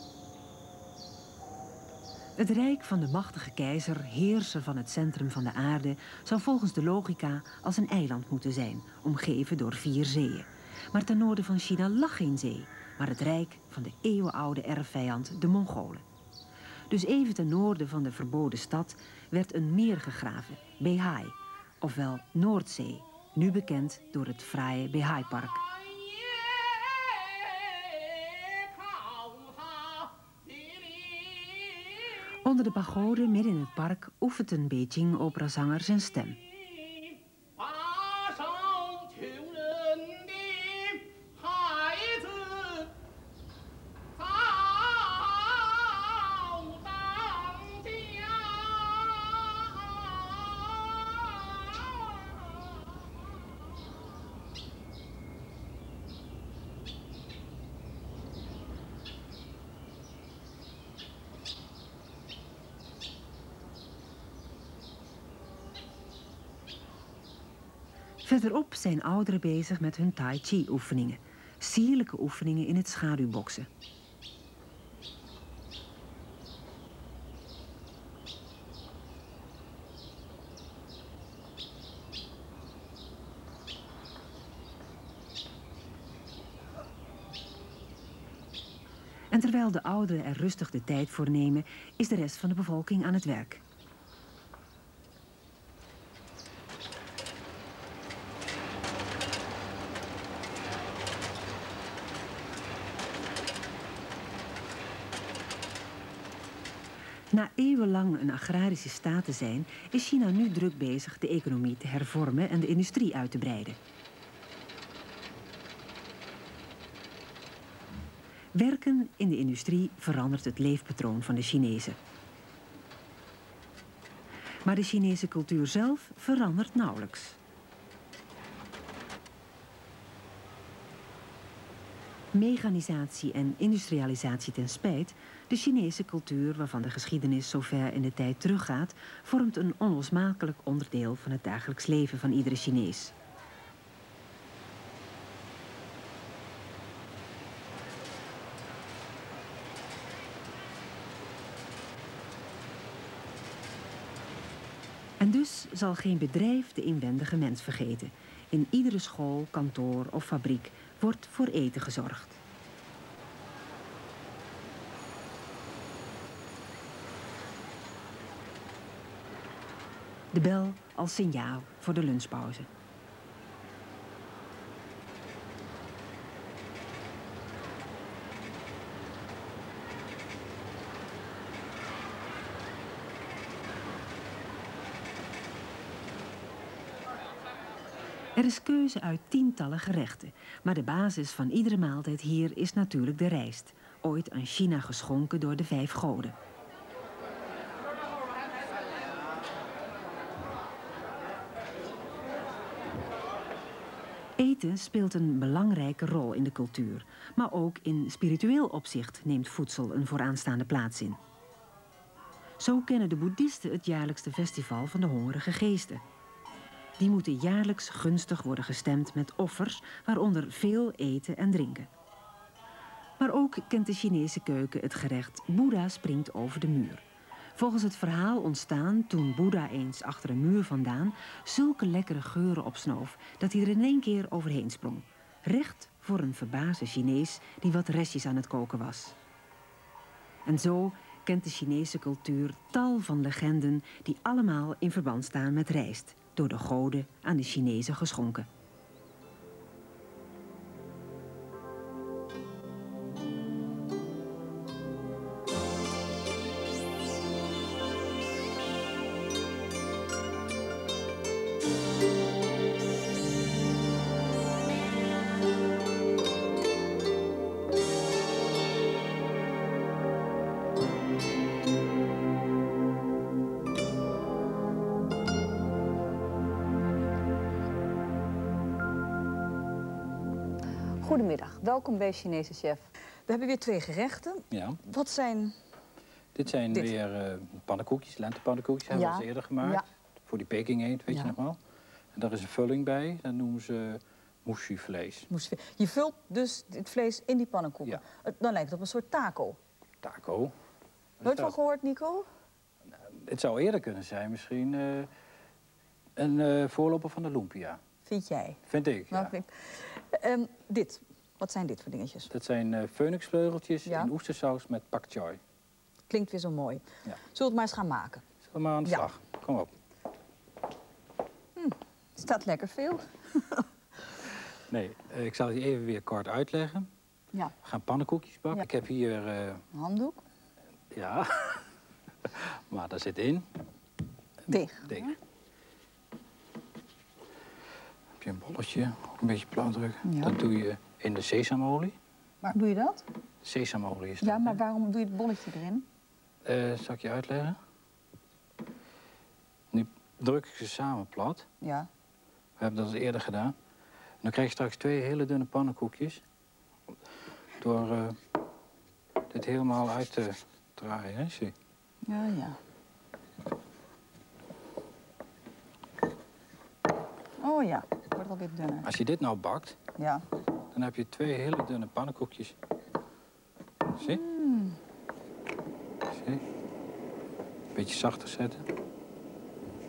Het rijk van de machtige keizer, heerser van het centrum van de aarde, zou volgens de logica als een eiland moeten zijn, omgeven door vier zeeën. Maar ten noorden van China lag geen zee, maar het rijk van de eeuwenoude erfvijand, de Mongolen. Dus even ten noorden van de verboden stad werd een meer gegraven, Beihai, ofwel Noordzee, nu bekend door het fraaie Behaai-park. Onder de pagode midden in het park oefent een Beijing-operazanger zijn stem. Verderop zijn ouderen bezig met hun tai chi oefeningen. Sierlijke oefeningen in het schaduwboksen. En terwijl de ouderen er rustig de tijd voor nemen, is de rest van de bevolking aan het werk. Na eeuwenlang een agrarische staat te zijn, is China nu druk bezig de economie te hervormen en de industrie uit te breiden. Werken in de industrie verandert het leefpatroon van de Chinezen. Maar de Chinese cultuur zelf verandert nauwelijks. Mechanisatie en industrialisatie ten spijt, de Chinese cultuur, waarvan de geschiedenis zo ver in de tijd teruggaat, vormt een onlosmakelijk onderdeel van het dagelijks leven van iedere Chinees. En dus zal geen bedrijf de inwendige mens vergeten. In iedere school, kantoor of fabriek wordt voor eten gezorgd. De bel als signaal voor de lunchpauze. Er is keuze uit tientallen gerechten, maar de basis van iedere maaltijd hier is natuurlijk de rijst, ooit aan China geschonken door de vijf goden. Eten speelt een belangrijke rol in de cultuur, maar ook in spiritueel opzicht neemt voedsel een vooraanstaande plaats in. Zo kennen de boeddhisten het jaarlijkste festival van de hongerige geesten. Die moeten jaarlijks gunstig worden gestemd met offers, waaronder veel eten en drinken. Maar ook kent de Chinese keuken het gerecht Boeddha springt over de muur. Volgens het verhaal ontstaan toen Boeddha eens achter een muur vandaan zulke lekkere geuren opsnoof dat hij er in één keer overheen sprong. Recht voor een verbaasde Chinees die wat restjes aan het koken was. En zo kent de Chinese cultuur tal van legenden die allemaal in verband staan met rijst, door de goden aan de Chinezen geschonken. Goedemiddag, welkom bij Chinese Chef. We hebben weer twee gerechten. Ja, Wat zijn... dit zijn Dit. weer eh pannenkoekjes, lentepannenkoekjes, hebben we Ja. al eens eerder gemaakt. Ja. Voor die Peking eend, weet Ja. je nog wel. En daar is een vulling bij, dat noemen ze mushi vlees. moest- Je vult dus het vlees in die pannenkoeken. Dan lijkt het op een soort taco. Taco. Nooit van gehoord, Nico? Het zou eerder kunnen zijn misschien eh, een eh, voorloper van de lumpia. Vind jij? Vind ik, Nou, ja. ik- Ehm, dit. Wat zijn dit voor dingetjes? Dat zijn eh phoenixvleugeltjes Ja. in oestersaus met pak choy. Klinkt weer zo mooi. Ja. Zullen we het maar eens gaan maken? Zullen we maar aan de slag? Kom op. Het staat lekker veel. Nee, eh, ik zal je even weer kort uitleggen. Ja, We gaan pannenkoekjes bakken. Ik heb hier, eh, een handdoek. ja, maar daar zit in Deeg. deeg. Heb je een bolletje, een beetje. Ja. Dat doe je in de sesamolie. Waarom doe je dat? Sesamolie is dat. Ja, maar hè? waarom doe je het bolletje erin? Eh, zal ik je uitleggen? Nu druk ik ze samen plat. Ja. We hebben dat eerder gedaan. Dan krijg je straks twee hele dunne pannenkoekjes. Door eh, dit helemaal uit te draaien, hè? Zie. Ja, ja. Oh ja, dunner. Als je dit nou bakt, Ja. dan heb je twee hele dunne pannenkoekjes. Zie? Zie? Beetje zachter zetten.